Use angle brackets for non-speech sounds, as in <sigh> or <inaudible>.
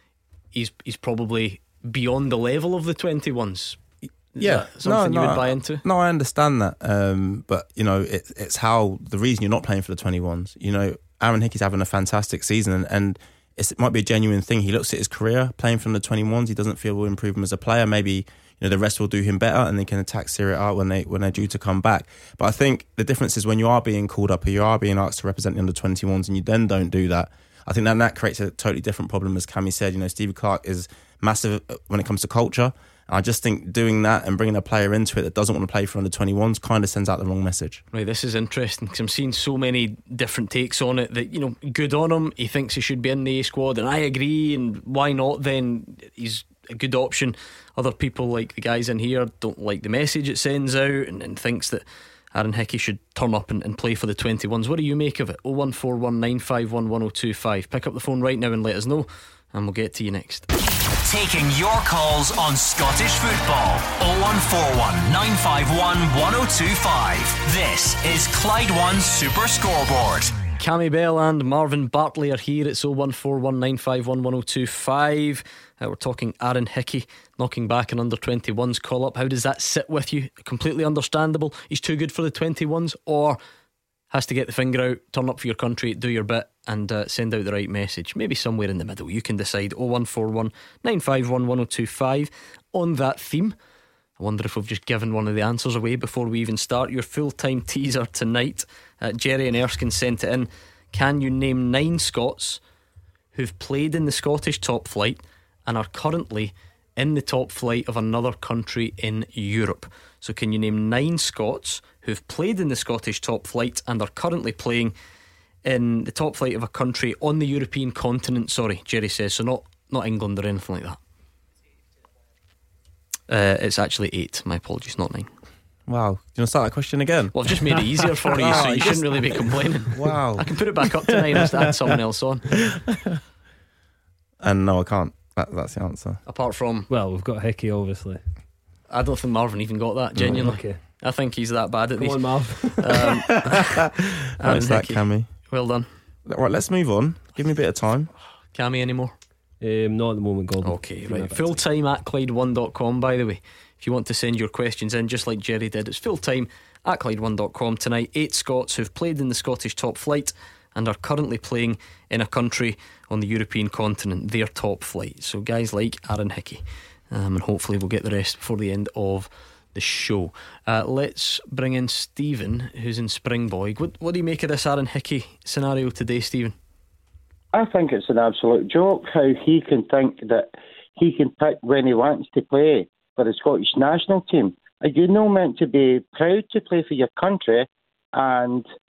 he's, he's probably beyond the level of the 21s. Is yeah, something no, you would buy into? No, I understand that. Um, but, you know, it, it's how the reason you're not playing for the 21s. You know, Aaron Hickey's having a fantastic season and, and it might be a genuine thing. He looks at his career playing from the 21s. He doesn't feel will improve him as a player. Maybe you know the rest will do him better and they can attack Serie A when they when they're due to come back. But I think the difference is when you are being called up or you are being asked to represent the under 21s and you then don't do that. I think that that creates a totally different problem. As Cammy said, you know, Stevie Clarke is massive uh, when it comes to culture. I just think doing that and bringing a player into it that doesn't want to play for under 21s kind of sends out the wrong message. Right, this is interesting because I'm seeing so many different takes on it that, you know, good on him. He thinks he should be in the A squad, and I agree. And why not then? He's a good option. Other people, like the guys in here, don't like the message it sends out and, and thinks that Aaron Hickey should turn up and, and, play for the 21s. What do you make of it? 01419511025. Pick up the phone right now and let us know, and we'll get to you next. Taking your calls on Scottish football. 0141 951 1025. This is Clyde One Super Scoreboard. Cammy Bell and Marvin Bartley are here. It's 01419511025. Uh, we're talking Aaron Hickey knocking back an under 21s call up. How does that sit with you? Completely understandable. He's too good for the 21s, or has to get the finger out, turn up for your country, do your bit, and uh, send out the right message. Maybe somewhere in the middle. You can decide 0141 951 1025 on that theme. I wonder if we've just given one of the answers away before we even start. Your full time teaser tonight. Uh, Jerry and Erskine sent it in. Can you name nine Scots who've played in the Scottish top flight and are currently in the top flight of another country in Europe? So, can you name nine Scots who've played in the Scottish top flight and are currently playing in the top flight of a country on the European continent? Sorry, Jerry says. So, not, not England or anything like that. Uh, it's actually eight. My apologies, not nine. Wow. Do you want to start that question again? Well, I've just made it easier for you, <laughs> so you shouldn't really be complaining. <laughs> Wow. I can put it back up to nine and add someone else on. <laughs> And no, I can't. That, that's the answer. Apart from. Well, we've got Hickey, obviously. I don't think Marvin even got that, genuinely. okay. I think he's that bad at Come these. on, Marv. <laughs> Um, Thanks <laughs> that, Cammy. Well done. Right, let's move on. Give me a bit of time. Cammy anymore? Um, not at the moment, Gordon. Okay, right. Full time at Clyde1.com, by the way. If you want to send your questions in, just like Jerry did, it's full time at Clyde1.com tonight. Eight Scots who've played in the Scottish top flight and are currently playing in a country on the European continent, their top flight. So, guys like Aaron Hickey. Um, and hopefully, we'll get the rest before the end of the show. Uh, let's bring in Stephen, who's in Springburn. What, what do you make of this Aaron Hickey scenario today, Stephen? I think it's an absolute joke how he can think that he can pick when he wants to play for the Scottish national team. Are you not meant to be proud to play for your country and